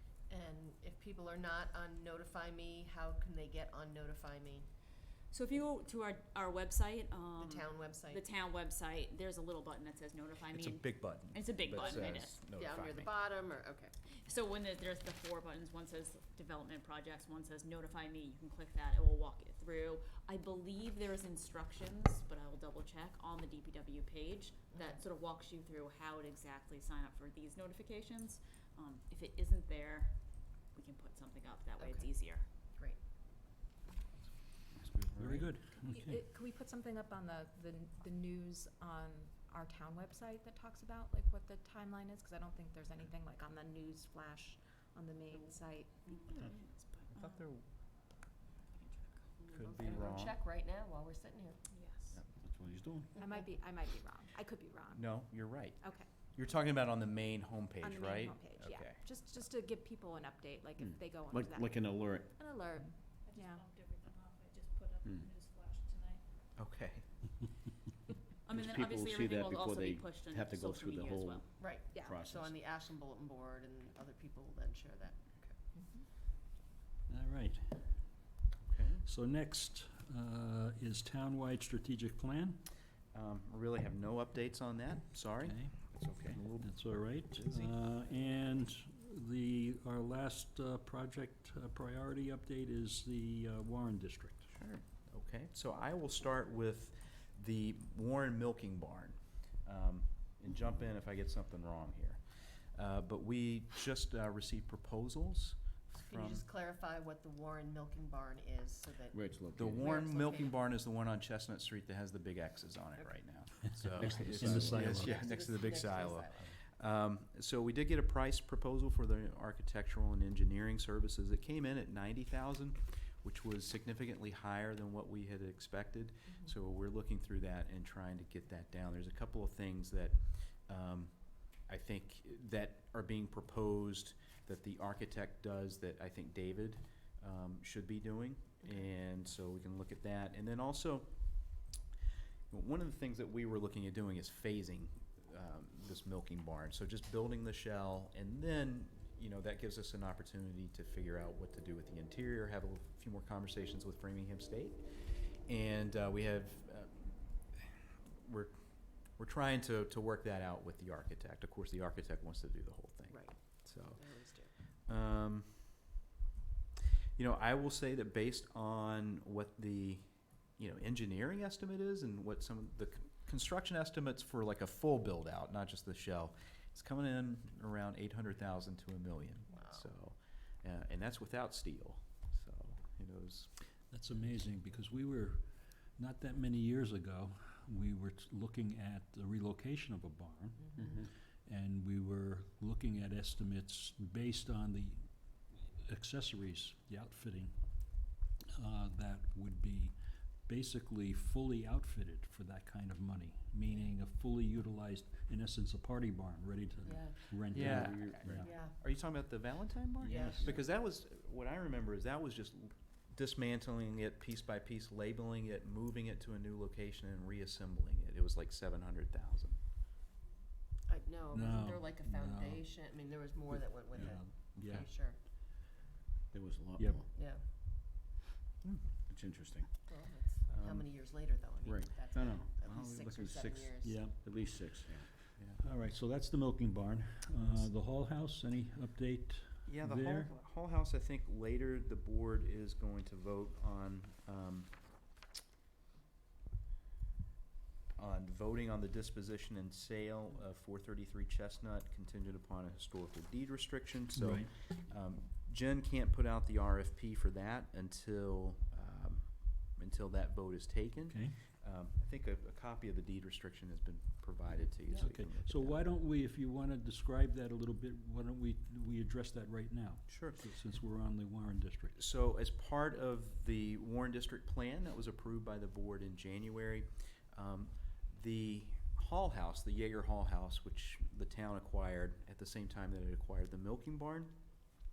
And if people are not on Notify Me, how can they get on Notify Me? So if you go to our, our website, um, Mm-hmm. The town the website, town website, there's a little button that says notify me. It's a big button. It's a big that button, it is. says down notify near the me. bottom, or, okay. So when the, there's the four buttons, one says development projects, one says notify me, you can click that, it will walk you through. I believe there's instructions, but I will double check, on the DPW page that sort of walks you through how to exactly sign up for these notifications. Um, if it isn't there, we can put something up, that way it's Okay. easier. Great. Very good. Y- it- Could we put something up on the, the, the news on our town website that talks about like what the timeline is? Because I don't think there's anything like on the news flash on the main site. I think there is, but, I thought uh, there, I can check. Could We're be gonna go wrong. Check right now while we're sitting here. Yes. That's what he's doing. Mm-hmm. I might be, I might be wrong. I could be wrong. no, you're right. Okay. You're talking about on the main homepage, right? On the main homepage, yeah. Okay. Just, just to give people an update, like Hmm. if they go onto Like, that. like an alert. An alert. I just Yeah. bumped everything off. I just put up the Hmm. news flash tonight. Okay. I mean, Because people then obviously will see that everything will before also be they pushed on have to go social through the media as whole- well. Right. Yeah. Process. So on the Ashland Bulletin Board, and other people will then share that. All right. Okay. So next uh, is townwide strategic plan. Um, really have no updates on that, sorry. Okay, It's okay. A little- That's all right. Busy. Uh, And the, our last uh, project uh, priority update is the uh, Warren District. Sure. Okay, so I will start with the Warren Milking Barn. Um, And jump in if I get something wrong here. Uh, But we just uh, received proposals Can you from, just clarify what the Warren Milking Barn is, so that, Where it's the located. Where it's Warren Milking located. Barn is the one on Chestnut Street that has the big X's on it right now. So Next to the it's- In the it's- silo. Yeah, next to the big Next to the silo. silo. Um, So we did get a price proposal for the architectural and engineering services. It came in at ninety thousand, which was significantly higher than what we had expected. So we're looking through that and trying to get that down. There's a couple of things that um, I think that are being proposed that the architect does that I think David um, should be doing. And so we can look at that. And then also, one of the things that we were looking at doing is phasing um, this milking barn. So just building the shell, and then you know that gives us an opportunity to figure out what to do with the interior. Have a little- few more conversations with Framingham State, and uh, we have uh, we're we're trying to to work that out with the architect. Of course, the architect wants to do the whole thing. right, So. I always do. Um, you know, I will say that based on what the, you know, engineering estimate is and what some of the c- construction estimates for like a full build out, not just the shell, it's coming in around eight hundred thousand to a million. Wow. So, uh, and that's without steel. So, you know, it's, That's amazing, because we were, not that many years ago, we were t- looking at the relocation of a barn, Mm-hmm. and we were looking at estimates based on the accessories, the outfitting, uh, that would be basically fully outfitted for that kind of money, meaning a fully utilized, in essence, a party barn, ready to Yeah. rent out. Yeah. Yeah. Yeah, are you talking about the Valentine barn? Yes. Because that was, what I remember is that was just dismantling it piece by piece, labeling it, moving it to a new location and reassembling it. It was like seven hundred thousand. I know, wasn't No, there like a no. foundation, I mean, there was more that went with it, Yeah. Yeah. pretty sure, There was a lot Yep. more. yeah. It's interesting. Well, that's, how Um, many years later, though, I mean, right. that's No, been no. at Well, least we're six or looking seven six- years. Yeah, At least six, yeah. all right, so that's the milking barn. Uh, the Hall House, any update? Yeah, the there. whole, whole house, I think later the board is going to vote on, um, on voting on the disposition and sale of four thirty-three Chestnut contingent upon a historical deed restriction, so. Right. Um, Jen can't put out the RFP for that until, um, until that vote is taken. Okay. Um, I think a, a copy of the deed restriction has been provided to you, so you Okay, can look at so that. why don't we, if you want to describe that a little bit, why don't we, we address that right now? Sure. si- Since we're on the Warren District. So as part of the Warren District Plan that was approved by the board in January, um, the Hall House, the Jaeger Hall House, which the town acquired at the same time that it acquired the milking barn,